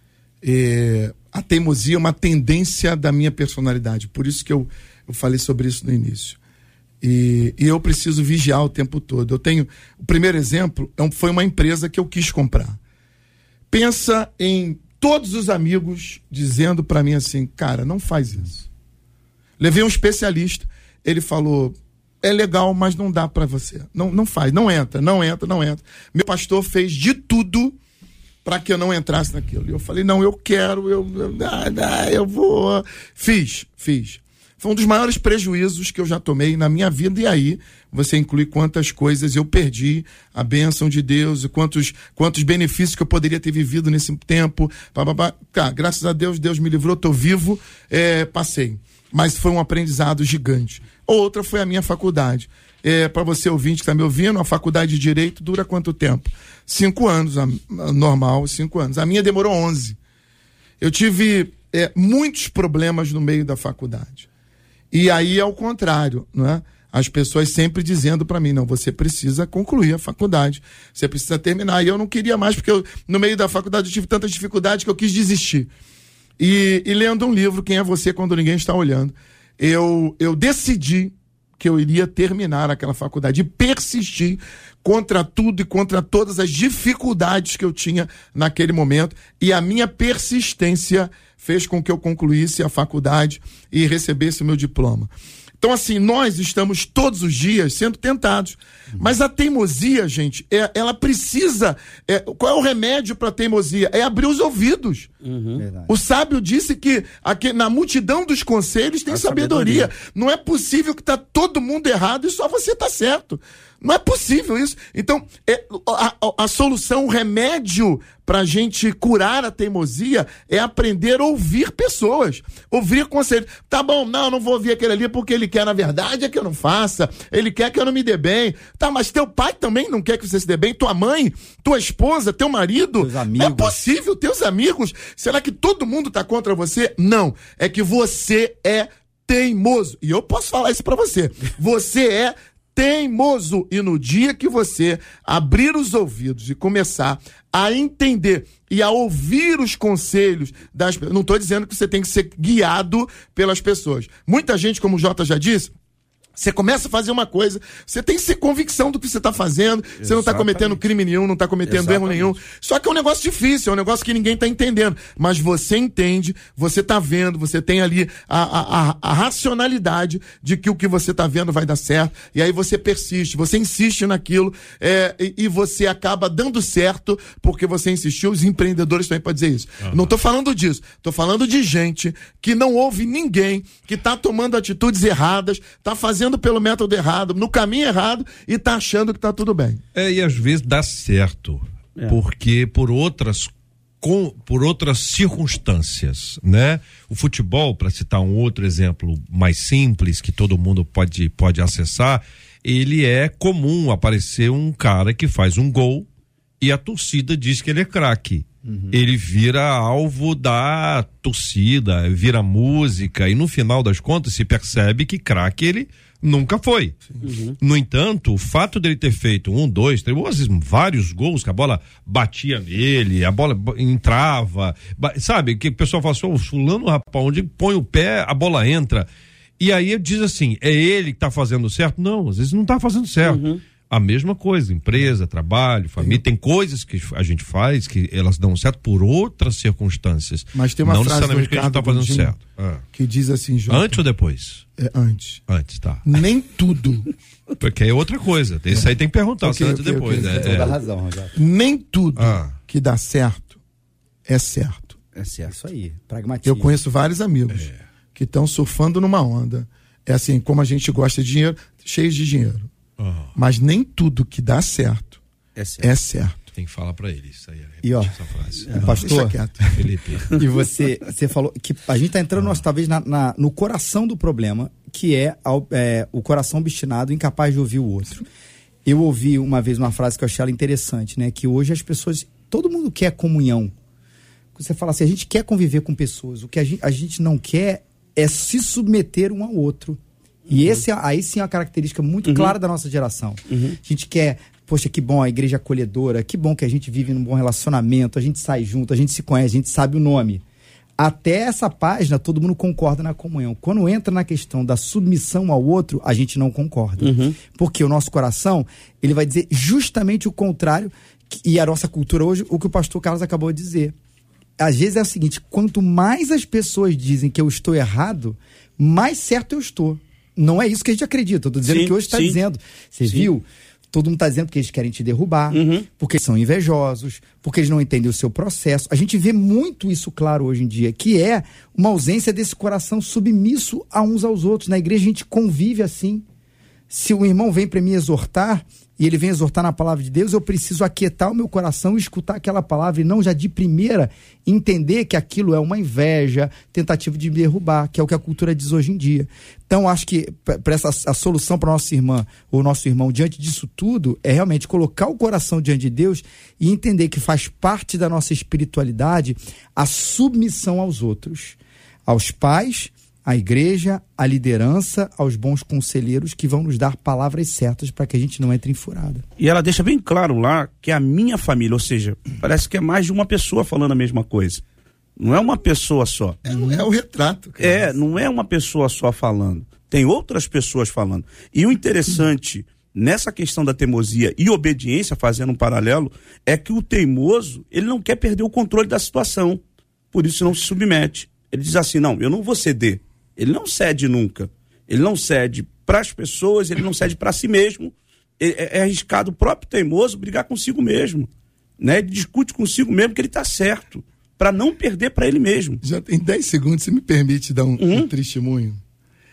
É, a teimosia é uma tendência da minha personalidade, por isso que eu, eu falei sobre isso no início. E, e, eu preciso vigiar o tempo todo. Eu tenho. O primeiro exemplo é foi uma empresa que eu quis comprar. Pensa em todos os amigos dizendo para mim assim, cara, não faz isso. Levei um especialista, ele falou, é legal, mas não dá para você. Não, não faz, não entra, não entra, não entra. Meu pastor fez de tudo para que eu não entrasse naquilo. E eu falei, não, eu quero, eu, eu, ah, eu vou. Fiz, fiz. Foi um dos maiores prejuízos que eu já tomei na minha vida. E aí, você inclui quantas coisas eu perdi, a bênção de Deus, e quantos, quantos benefícios que eu poderia ter vivido nesse tempo. Pá. Cara, graças a Deus, Deus me livrou, estou vivo, é, passei. Mas foi um aprendizado gigante. Outra foi a minha faculdade. É, Para você ouvinte que está me ouvindo, a faculdade de Direito dura quanto tempo? Cinco anos, a, a normal, cinco anos. A minha demorou onze. Eu tive é, muitos problemas no meio da faculdade. E aí é o contrário, não é? As pessoas sempre dizendo para mim, não, você precisa concluir a faculdade, você precisa terminar. E eu não queria mais, porque eu, no meio da faculdade eu tive tantas dificuldades que eu quis desistir. E, e lendo um livro, Quem é Você Quando Ninguém Está Olhando, eu, eu decidi que eu iria terminar aquela faculdade e persistir contra tudo e contra todas as dificuldades que eu tinha naquele momento. E a minha persistência fez com que eu concluísse a faculdade e recebesse o meu diploma. Então, assim, nós estamos todos os dias sendo tentados. Mas a teimosia, gente, é, ela precisa. É, qual é o remédio para a teimosia? É abrir os ouvidos. Uhum. O sábio disse que aqui, na multidão dos conselhos tem sabedoria. sabedoria. Não é possível que está todo mundo errado e só você está certo. Não é possível isso. Então, é, a, a, a solução, o remédio para a gente curar a teimosia é aprender a ouvir pessoas, ouvir conselhos. Tá bom, não, não vou ouvir aquele ali porque ele quer, na verdade, é que eu não faça. Ele quer que eu não me dê bem. Tá, mas teu pai também não quer que você se dê bem. Tua mãe, tua esposa, teu marido. Teus amigos. É possível, teus amigos. Será que todo mundo tá contra você? Não. É que você é teimoso. E eu posso falar isso para você. Você é teimoso. E no dia que você abrir os ouvidos e começar a entender e a ouvir os conselhos das pessoas, não estou dizendo que você tem que ser guiado pelas pessoas. Muita gente, como o Jota já disse, você começa a fazer uma coisa, você tem que ser convicção do que você está fazendo, Exatamente. você não está cometendo crime nenhum, não está cometendo Exatamente. erro nenhum. Só que é um negócio difícil, é um negócio que ninguém está entendendo. Mas você entende, você está vendo, você tem ali a, a, a, racionalidade de que o que você está vendo vai dar certo, e aí você persiste, você insiste naquilo, é, e, e, você acaba dando certo porque você insistiu. Os empreendedores também podem dizer isso. Uhum. Não estou falando disso, estou falando de gente que não ouve ninguém, que está tomando atitudes erradas, está fazendo fazendo pelo método errado, no caminho errado e tá achando que tá tudo bem. É, e às vezes dá certo, é. porque por outras com, por outras circunstâncias, né? O futebol, para citar um outro exemplo mais simples que todo mundo pode pode acessar, ele é comum aparecer um cara que faz um gol e a torcida diz que ele é craque. Uhum. Ele vira alvo da torcida, vira música e no final das contas se percebe que craque ele Nunca foi. Uhum. No entanto, o fato dele ter feito um, dois, três, vários gols que a bola batia nele, a bola entrava, sabe? Que o pessoal fala assim: oh, Fulano, rapaz, onde põe o pé, a bola entra. E aí diz assim: é ele que está fazendo certo? Não, às vezes não está fazendo certo. Uhum a mesma coisa, empresa, trabalho, família, tem coisas que a gente faz que elas dão certo por outras circunstâncias. Mas tem uma não frase necessariamente que a gente está fazendo certo. Ah. Que diz assim, Jota, Antes ou depois? É antes. Antes, tá. Nem tudo. Porque é outra coisa. Isso aí tem que perguntar okay, se antes ou depois. Okay, é, é. razão, Roger. Nem tudo ah. que dá certo é certo. É certo. Isso aí, pragmatismo. Eu conheço vários amigos é. que estão surfando numa onda. É assim, como a gente gosta de dinheiro, cheios de dinheiro Uhum. Mas nem tudo que dá certo é certo. É certo. Tem que falar para eles isso aí. E ó, é, pastor, Felipe. e você, você falou que a gente está entrando, nós, talvez, na, na, no coração do problema, que é, é, o coração obstinado, incapaz de ouvir o outro. Eu ouvi uma vez uma frase que eu achei ela interessante, né? Que hoje as pessoas, todo mundo quer comunhão. Você fala assim, a gente quer conviver com pessoas, o que a gente, a gente não quer é se submeter um ao outro. E uhum. esse, aí sim é uma característica muito uhum. clara da nossa geração. Uhum. A gente quer, poxa, que bom a igreja acolhedora, que bom que a gente vive num bom relacionamento, a gente sai junto, a gente se conhece, a gente sabe o nome. Até essa página, todo mundo concorda na comunhão. Quando entra na questão da submissão ao outro, a gente não concorda. Uhum. Porque o nosso coração, ele vai dizer justamente o contrário, e a nossa cultura hoje, o que o pastor Carlos acabou de dizer. Às vezes é o seguinte: quanto mais as pessoas dizem que eu estou errado, mais certo eu estou. Não é isso que a gente acredita. Eu estou dizendo sim, que hoje está dizendo. Você sim. viu? Todo mundo está dizendo que eles querem te derrubar, uhum. porque são invejosos, porque eles não entendem o seu processo. A gente vê muito isso claro hoje em dia, que é uma ausência desse coração submisso a uns aos outros. Na igreja a gente convive assim. Se o irmão vem para me exortar, e ele vem exortar na palavra de Deus, eu preciso aquietar o meu coração e escutar aquela palavra e não já de primeira entender que aquilo é uma inveja, tentativa de me derrubar, que é o que a cultura diz hoje em dia. Então, acho que para essa a solução para nossa irmã ou nosso irmão diante disso tudo é realmente colocar o coração diante de Deus e entender que faz parte da nossa espiritualidade a submissão aos outros, aos pais, à igreja, à liderança, aos bons conselheiros que vão nos dar palavras certas para que a gente não entre em furada. E ela deixa bem claro lá que é a minha família, ou seja, parece que é mais de uma pessoa falando a mesma coisa. Não é uma pessoa só. É, é o retrato. Cara. É, não é uma pessoa só falando. Tem outras pessoas falando. E o interessante nessa questão da teimosia e obediência, fazendo um paralelo, é que o teimoso, ele não quer perder o controle da situação. Por isso não se submete. Ele diz assim: não, eu não vou ceder. Ele não cede nunca. Ele não cede para as pessoas, ele não cede para si mesmo. É, é, arriscado o próprio teimoso brigar consigo mesmo. Né? Ele discute consigo mesmo que ele está certo, para não perder para ele mesmo. Já tem 10 segundos, você me permite dar um, uhum. um testemunho?